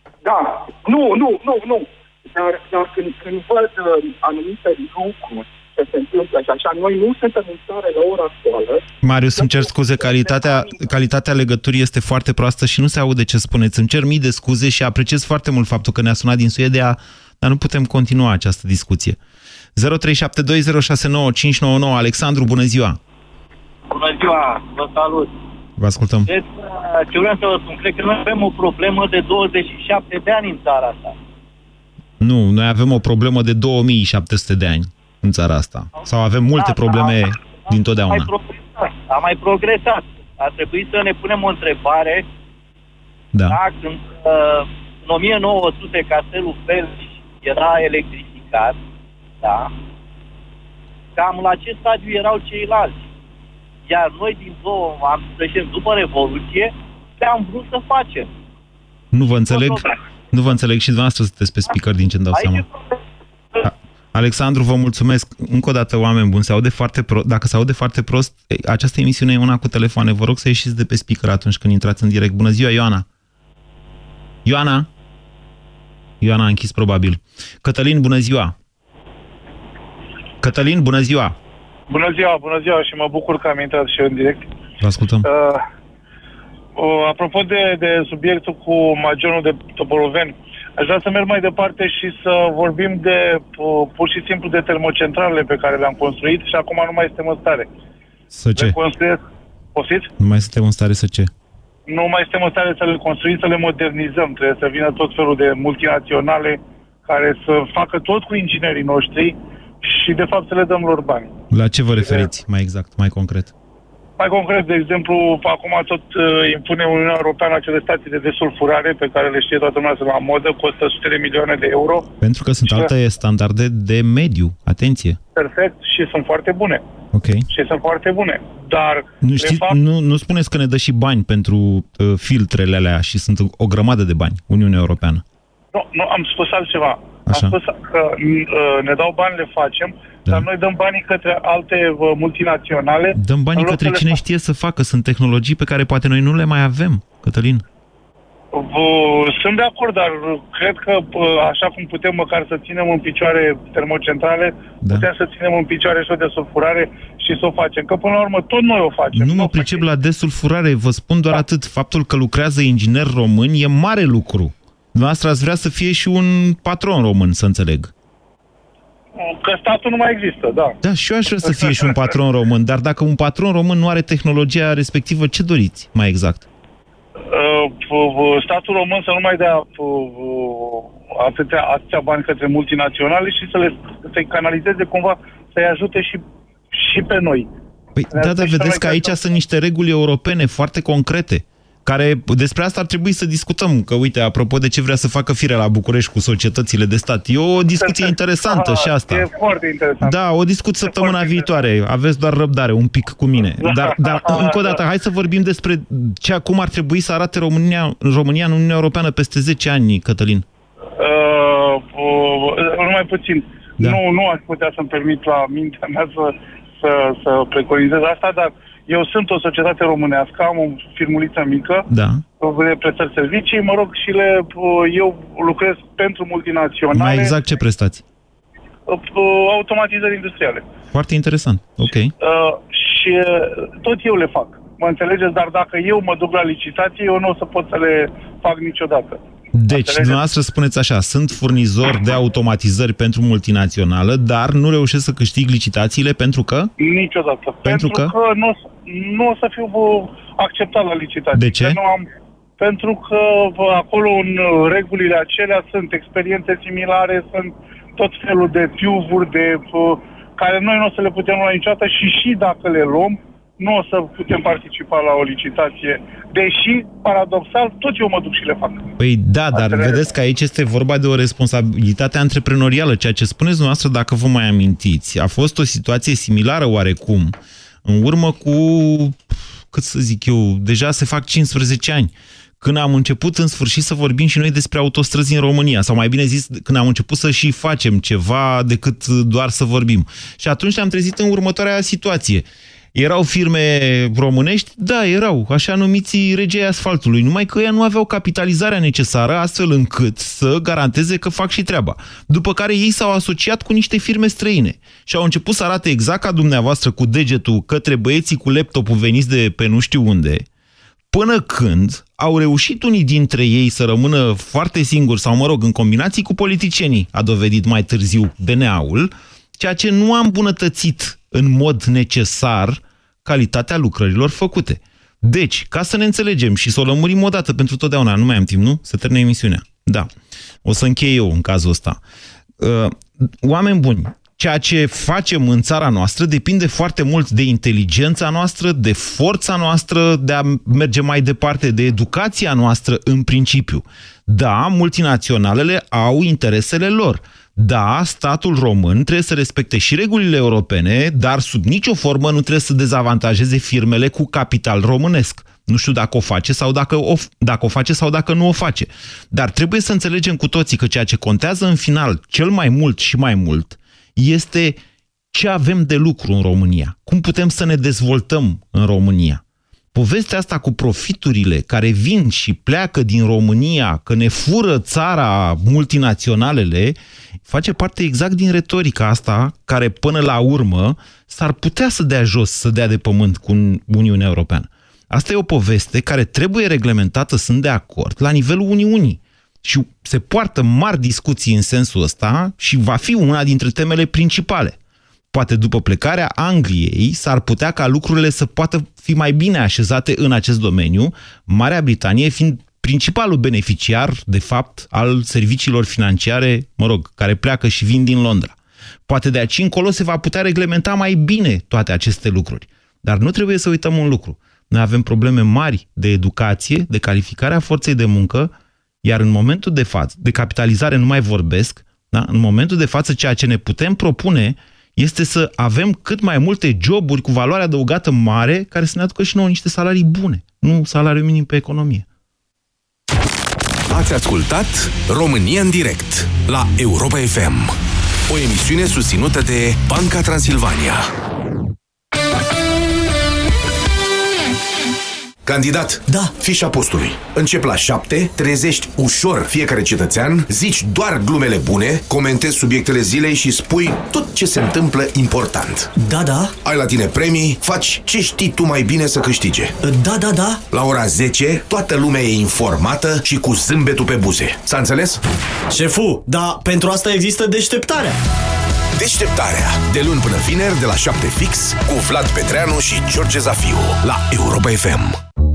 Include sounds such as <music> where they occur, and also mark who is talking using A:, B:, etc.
A: da, nu, nu, nu, nu. Dar, dar când, când văd uh, anumite lucruri ce se întâmplă și așa, noi nu suntem în stare la ora actuală.
B: Marius, îmi cer scuze, calitatea, calitatea legăturii este foarte proastă și nu se aude ce spuneți. Îmi cer mii de scuze și apreciez foarte mult faptul că ne-a sunat din Suedia, dar nu putem continua această discuție. 0372069599 Alexandru, bună ziua!
C: Bună ziua, vă salut!
B: Vă ascultăm.
C: Deci, ce vreau să vă spun, cred că noi avem o problemă de 27 de ani în țara asta.
B: Nu, noi avem o problemă de 2700 de ani în țara asta. Sau avem multe da, probleme da, din totdeauna. Am
C: mai progresat. Am mai progresat. Ar trebui să ne punem o întrebare.
B: Da.
C: da când uh, în 1900 castelul Felci era electrificat, da, cam la ce stadiu erau ceilalți. Iar noi din două, am să după Revoluție, ce-am vrut să facem.
B: Nu vă înțeleg. Nu vă înțeleg și dumneavoastră sunteți pe speaker din ce-mi dau Aici seama. Alexandru, vă mulțumesc. Încă o dată, oameni buni, se aude foarte prost. Dacă se aude foarte prost, această emisiune e una cu telefoane. Vă rog să ieșiți de pe speaker atunci când intrați în direct. Bună ziua, Ioana! Ioana? Ioana a închis probabil. Cătălin, bună ziua! Cătălin, bună ziua!
D: Bună ziua, bună ziua și mă bucur că am intrat și eu în direct.
B: Vă ascultăm. Uh,
D: uh, apropo de, de subiectul cu magionul de Topoloveni, aș vrea să merg mai departe și să vorbim de uh, pur și simplu de termocentralele pe care le-am construit și acum nu mai suntem în stare.
B: Să ce? Le
D: construiesc. Poftiți?
B: Nu mai suntem în stare să ce?
D: Nu mai suntem în stare să le construim, să le modernizăm. Trebuie să vină tot felul de multinaționale care să facă tot cu inginerii noștri și de fapt să le dăm lor bani.
B: La ce vă referiți mai exact, mai concret?
D: Mai concret, de exemplu, acum tot uh, impune Uniunea Europeană acele stații de desulfurare pe care le știe toată lumea să la modă, costă sute de milioane de euro.
B: Pentru că sunt și alte standarde de mediu, atenție.
D: Perfect, și sunt foarte bune.
B: Ok.
D: Și sunt foarte bune. Dar,
B: nu, știți, fapt... nu, nu spuneți că ne dă și bani pentru uh, filtrele alea și sunt o grămadă de bani, Uniunea Europeană.
D: Nu, nu, am spus altceva. Așa. Am spus că uh, ne dau bani, le facem, da. dar noi dăm banii către alte uh, multinaționale.
B: Dăm banii către cine fac... știe să facă. Sunt tehnologii pe care poate noi nu le mai avem, Cătălin.
D: Sunt de acord, dar cred că așa cum putem măcar să ținem în picioare termocentrale, da. putem să ținem în picioare și o desulfurare și să o facem. Că până la urmă tot noi o facem.
B: Nu mă pricep la desulfurare, vă spun doar da. atât. Faptul că lucrează ingineri români e mare lucru. Dumneavoastră ați vrea să fie și un patron român, să înțeleg.
D: Că statul nu mai există, da.
B: Da, și eu aș vrea să fie și un patron român, dar dacă un patron român nu are tehnologia respectivă, ce doriți mai exact?
D: Uh, statul român să nu mai dea uh, atâtea, atâtea bani către multinaționale și să le să canalizeze cumva, să-i ajute și, și pe noi.
B: Păi, da, dar vedeți că aici sunt niște reguli europene foarte concrete care despre asta ar trebui să discutăm. Că uite, apropo de ce vrea să facă fire la București cu societățile de stat, e o discuție interesantă și asta.
D: E foarte interesant.
B: Da, o discut săptămâna viitoare. Interesant. Aveți doar răbdare, un pic cu mine. Da. Dar, dar <laughs> încă o dată, hai să vorbim despre ce, cum ar trebui să arate România, România în Uniunea Europeană peste 10 ani, Cătălin.
D: Uh, uh, numai puțin. Da. Nu, nu aș putea să-mi permit la mintea mea să, să, să preconizez asta, dar uh, eu sunt o societate românească, am o firmuliță mică,
B: da.
D: de prestări servicii, mă rog, și le, eu lucrez pentru multinaționale.
B: Mai exact ce prestați?
D: Automatizări industriale.
B: Foarte interesant, ok. Uh,
D: și uh, tot eu le fac. Mă înțelegeți? Dar dacă eu mă duc la licitație, eu nu o să pot să le fac niciodată.
B: Deci, dumneavoastră spuneți așa, sunt furnizori de automatizări pentru multinațională, dar nu reușesc să câștig licitațiile pentru că?
D: Niciodată.
B: Pentru
D: pentru
B: că?
D: că nu, o să- nu o să fiu bă, acceptat la licitație.
B: De ce?
D: Că Nu am, pentru că bă, acolo în uh, regulile acelea sunt experiențe similare, sunt tot felul de tiuvuri de, bă, care noi nu o să le putem lua niciodată și și dacă le luăm, nu o să putem participa la o licitație. Deși, paradoxal, tot eu mă duc și le fac.
B: Păi da, dar
D: Asta
B: vedeți că aici este vorba de o responsabilitate antreprenorială. Ceea ce spuneți dumneavoastră, dacă vă mai amintiți, a fost o situație similară oarecum, în urmă cu, cât să zic eu, deja se fac 15 ani, când am început în sfârșit să vorbim și noi despre autostrăzi în România, sau mai bine zis, când am început să și facem ceva decât doar să vorbim. Și atunci ne-am trezit în următoarea situație. Erau firme românești? Da, erau, așa numiții regei asfaltului, numai că ea nu aveau capitalizarea necesară astfel încât să garanteze că fac și treaba. După care ei s-au asociat cu niște firme străine și au început să arate exact ca dumneavoastră cu degetul către băieții cu laptopul veniți de pe nu știu unde, până când au reușit unii dintre ei să rămână foarte singuri sau, mă rog, în combinații cu politicienii, a dovedit mai târziu DNA-ul, ceea ce nu a îmbunătățit în mod necesar calitatea lucrărilor făcute. Deci, ca să ne înțelegem și să o lămurim o dată pentru totdeauna, nu mai am timp, nu? Să termine emisiunea. Da. O să închei eu în cazul ăsta. Uh, Oameni buni, ceea ce facem în țara noastră depinde foarte mult de inteligența noastră, de forța noastră, de a merge mai departe, de educația noastră în principiu. Da, multinaționalele au interesele lor. Da, statul român trebuie să respecte și regulile europene, dar sub nicio formă nu trebuie să dezavantajeze firmele cu capital românesc. Nu știu dacă o face sau dacă o, dacă o face sau dacă nu o face. Dar trebuie să înțelegem cu toții că ceea ce contează în final cel mai mult și mai mult este ce avem de lucru în România. Cum putem să ne dezvoltăm în România. Povestea asta cu profiturile care vin și pleacă din România, că ne fură țara multinaționalele, face parte exact din retorica asta, care până la urmă s-ar putea să dea jos, să dea de pământ cu Uniunea Europeană. Asta e o poveste care trebuie reglementată, sunt de acord, la nivelul Uniunii. Și se poartă mari discuții în sensul ăsta și va fi una dintre temele principale. Poate după plecarea Angliei s-ar putea ca lucrurile să poată fi mai bine așezate în acest domeniu, Marea Britanie fiind principalul beneficiar, de fapt, al serviciilor financiare, mă rog, care pleacă și vin din Londra. Poate de aici încolo se va putea reglementa mai bine toate aceste lucruri. Dar nu trebuie să uităm un lucru. Noi avem probleme mari de educație, de calificare a forței de muncă, iar în momentul de față, de capitalizare nu mai vorbesc, da? în momentul de față ceea ce ne putem propune este să avem cât mai multe joburi cu valoare adăugată mare care să ne aducă și nouă niște salarii bune, nu salariu minim pe economie.
E: Ați ascultat România în direct la Europa FM, o emisiune susținută de Banca Transilvania. Candidat, da. fișa postului. Încep la 7, trezești ușor fiecare cetățean, zici doar glumele bune, comentezi subiectele zilei și spui tot ce se întâmplă important.
F: Da, da.
E: Ai la tine premii, faci ce știi tu mai bine să câștige.
F: Da, da, da.
E: La ora 10, toată lumea e informată și cu zâmbetul pe buze. S-a înțeles?
F: Șefu, dar pentru asta există deșteptarea.
E: Deșteptarea. De luni până vineri, de la 7 fix, cu Vlad Petreanu și George Zafiu, la Europa FM.